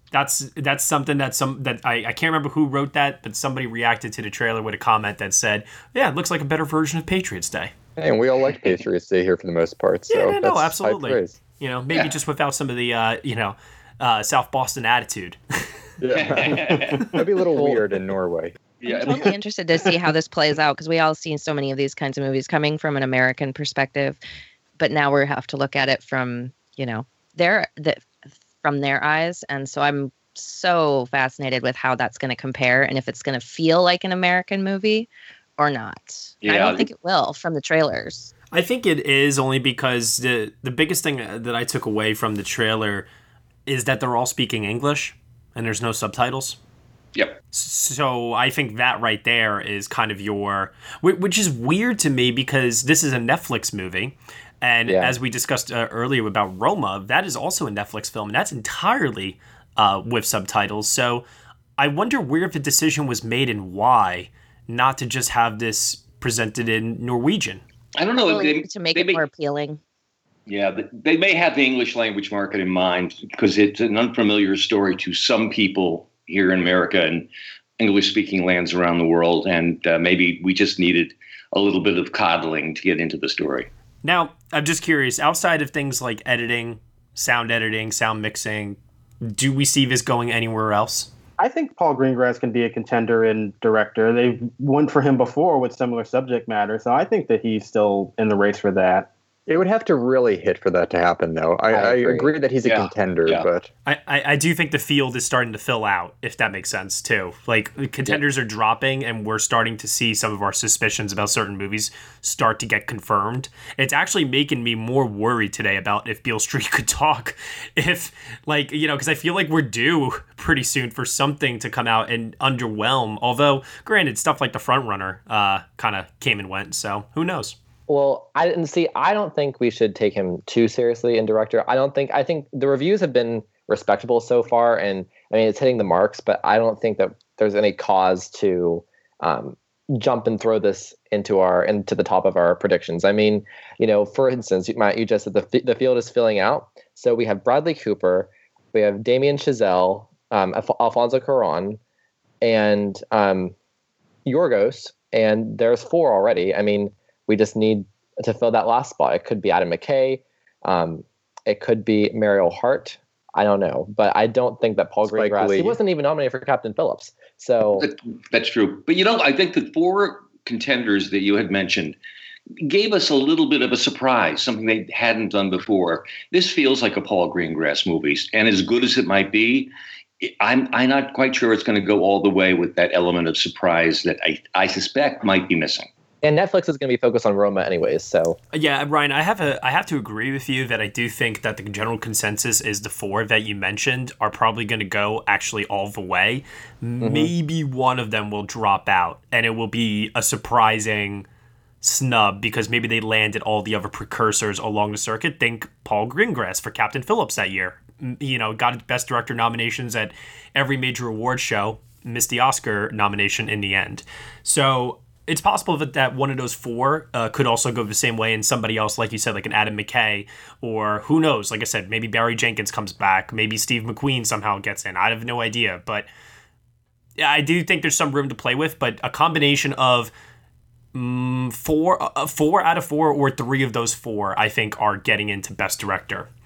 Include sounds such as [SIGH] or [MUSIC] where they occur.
That's that's something that some that I, I can't remember who wrote that, but somebody reacted to the trailer with a comment that said, "Yeah, it looks like a better version of Patriots Day." Hey, and we all like Patriots Day here for the most part. So yeah, no, no, that's high absolutely. praise. You know, maybe Yeah. just without some of the uh, you know uh, South Boston attitude. Yeah. [LAUGHS] That'd be a little weird in Norway. Yeah. I'm totally interested to see how this plays out because we all seen so many of these kinds of movies coming from an American perspective, but now we have to look at it from you know their the, from their eyes, and so I'm so fascinated with how that's going to compare and if it's going to feel like an American movie or not. I don't think it will from the trailers. I think it is only because the the biggest thing uh, that I took away from the trailer is that they're all speaking English and there's no subtitles. Yep. So I think that right there is kind of your, which is weird to me because this is a Netflix movie, and Yeah. as we discussed uh, earlier about Roma, that is also a Netflix film, and that's entirely uh, with subtitles. So I wonder where the decision was made and why not to just have this presented in Norwegian. I don't know. Well, They, to make it may- more appealing. Yeah, they may have the English language market in mind because it's an unfamiliar story to some people here in America and English speaking lands around the world. And uh, maybe we just needed a little bit of coddling to get into the story. Now, I'm just curious, outside of things like editing, sound editing, sound mixing, do we see this going anywhere else? I think Paul Greengrass can be a contender in director. They've for him before with similar subject matter, so I think that he's still in the race for that. It would have to really hit for that to happen, though. I, I I, agree. agree. that he's a Yeah. contender, Yeah. but I, I, I do think the field is starting to fill out, if that makes sense too. Like contenders are dropping, and we're starting to see some of our suspicions about certain movies start to get confirmed. It's actually making me more worried today about if Beale Street [LAUGHS] could talk. If like you know, because I feel like we're due pretty soon for something to come out and underwhelm. Although, granted, stuff like The Front Runner uh, kind of came and went, so who knows? Well, I didn't see. I don't think we should take him too seriously in director. I don't think. I think the reviews have been respectable so far, and I mean it's hitting the marks. But I don't think that there's any cause to um, jump and throw this into our into the top of our predictions. I mean, you know, for instance, you- Matt, you just said the the field is filling out. So we have Bradley Cooper, we have Damien Chazelle, um, Alf- Alfonso Cuarón, and um, Yorgos, and there's four already. I mean, we just need to fill that last spot. It could be Adam McKay, um, it could be Mariel Hart. I don't know, but I don't think that Paul Spike Greengrass. He wasn't even nominated for Captain Phillips. So That's true. But you know, I think the four contenders that you had mentioned gave us a little bit of a surprise, something they hadn't done before. This feels like a Paul Greengrass movie, and as good as it might be, I'm I'm not quite sure it's going to go all the way with that element of surprise that I I suspect might be missing. And Netflix is going to be focused on Roma anyways. So Yeah, Ryan, I have a I have to agree with you that I do think that the general consensus is the four that you mentioned are probably going to go actually all the way. Mm-hmm. Maybe one of them will drop out, and it will be a surprising snub because maybe they landed all the other precursors along the circuit. Think Paul Greengrass for Captain Phillips that year. You know, got best director nominations at every major award show, missed the Oscar nomination in the end. So it's possible that, that one of those four uh, could also go the same way, and somebody else, like you said, like an Adam McKay, or who knows? Like I said, maybe Barry Jenkins comes back, maybe Steve McQueen somehow gets in. I have no idea, but I do think there's some room to play with. But a combination of Mm, four, uh, four out of four, or three of those four, I think, are getting into Best Director.